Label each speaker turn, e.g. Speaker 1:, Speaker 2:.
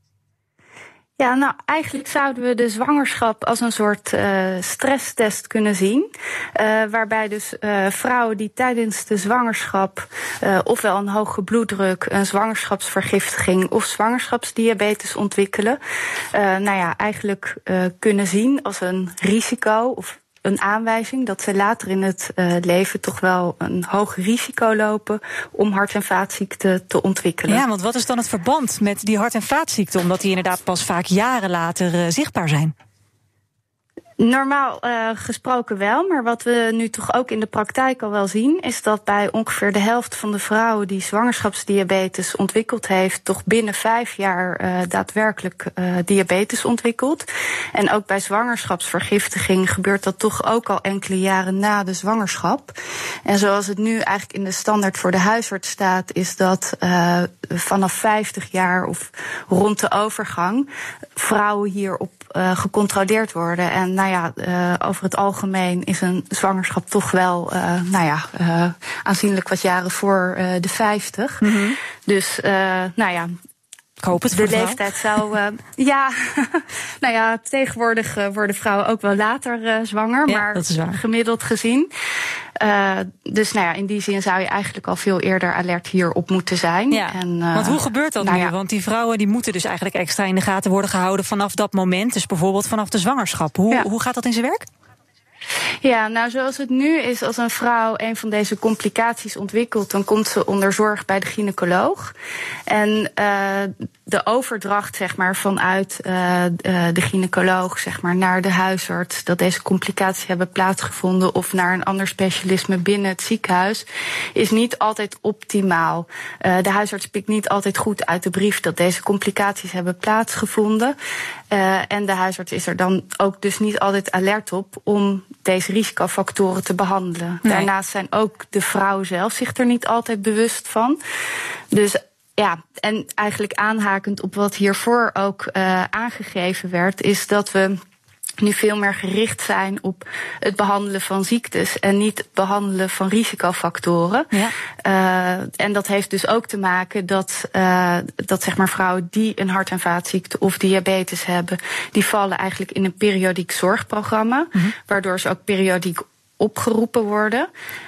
Speaker 1: Ja, nou eigenlijk zouden we de zwangerschap als een soort uh, stresstest kunnen zien. Uh, waarbij dus uh, vrouwen die tijdens de zwangerschap ofwel een hoge bloeddruk, een zwangerschapsvergiftiging of zwangerschapsdiabetes ontwikkelen. nou ja, eigenlijk kunnen zien als een risico of een aanwijzing dat ze later in het uh, leven toch wel een hoog risico lopen om hart- en vaatziekten te ontwikkelen.
Speaker 2: Ja, want wat is dan het verband met die hart- en vaatziekten? Omdat die inderdaad pas vaak jaren later uh, zichtbaar zijn.
Speaker 1: Normaal uh, gesproken wel, maar wat we nu toch ook in de praktijk al wel zien, is dat bij ongeveer de helft van de vrouwen die zwangerschapsdiabetes ontwikkeld heeft, toch binnen vijf jaar uh, daadwerkelijk uh, diabetes ontwikkelt. En ook bij zwangerschapsvergiftiging gebeurt dat toch ook al enkele jaren na de zwangerschap. En zoals het nu eigenlijk in de standaard voor de huisarts staat, is dat vanaf 50 jaar of rond de overgang vrouwen hierop gecontroleerd worden. En ja, uh, over het algemeen is een zwangerschap toch wel, uh, nou ja, uh, aanzienlijk wat jaren voor de 50. Mm -hmm. Dus, nou ja.
Speaker 2: Ik hoop het
Speaker 1: de leeftijd zou. ja, nou ja, tegenwoordig worden vrouwen ook wel later zwanger,
Speaker 2: ja,
Speaker 1: maar gemiddeld gezien. Uh, dus nou ja, in die zin zou je eigenlijk al veel eerder alert hierop moeten zijn.
Speaker 2: Ja. En, uh, Want hoe gebeurt dat
Speaker 1: nou
Speaker 2: nu?
Speaker 1: Ja.
Speaker 2: Want die vrouwen die moeten dus eigenlijk extra in de gaten worden gehouden vanaf dat moment. Dus bijvoorbeeld vanaf de zwangerschap. Hoe,
Speaker 1: Ja.
Speaker 2: hoe gaat dat in zijn werk?
Speaker 1: Ja, nou zoals het nu is, als een vrouw een van deze complicaties ontwikkelt, dan komt ze onder zorg bij de gynaecoloog. En uh, de overdracht, zeg maar, vanuit uh, de gynaecoloog, zeg maar, naar de huisarts, dat deze complicaties hebben plaatsgevonden, of naar een ander specialisme binnen het ziekenhuis, is niet altijd optimaal. De huisarts pikt niet altijd goed uit de brief dat deze complicaties hebben plaatsgevonden. Uh, en de huisarts is er dan ook dus niet altijd alert op om deze risicofactoren te behandelen.
Speaker 2: Nee.
Speaker 1: Daarnaast zijn ook de vrouwen zelf zich er niet altijd bewust van. Dus ja, en eigenlijk aanhakend op wat hiervoor ook uh, aangegeven werd, is dat we nu veel meer gericht zijn op het behandelen van ziektes en niet het behandelen van risicofactoren.
Speaker 2: Ja.
Speaker 1: Uh, en dat heeft dus ook te maken dat, uh, dat zeg maar vrouwen die een hart- en vaatziekte of diabetes hebben, die vallen eigenlijk in een periodiek zorgprogramma,
Speaker 2: Mhm.
Speaker 1: waardoor ze ook periodiek opgeroepen worden.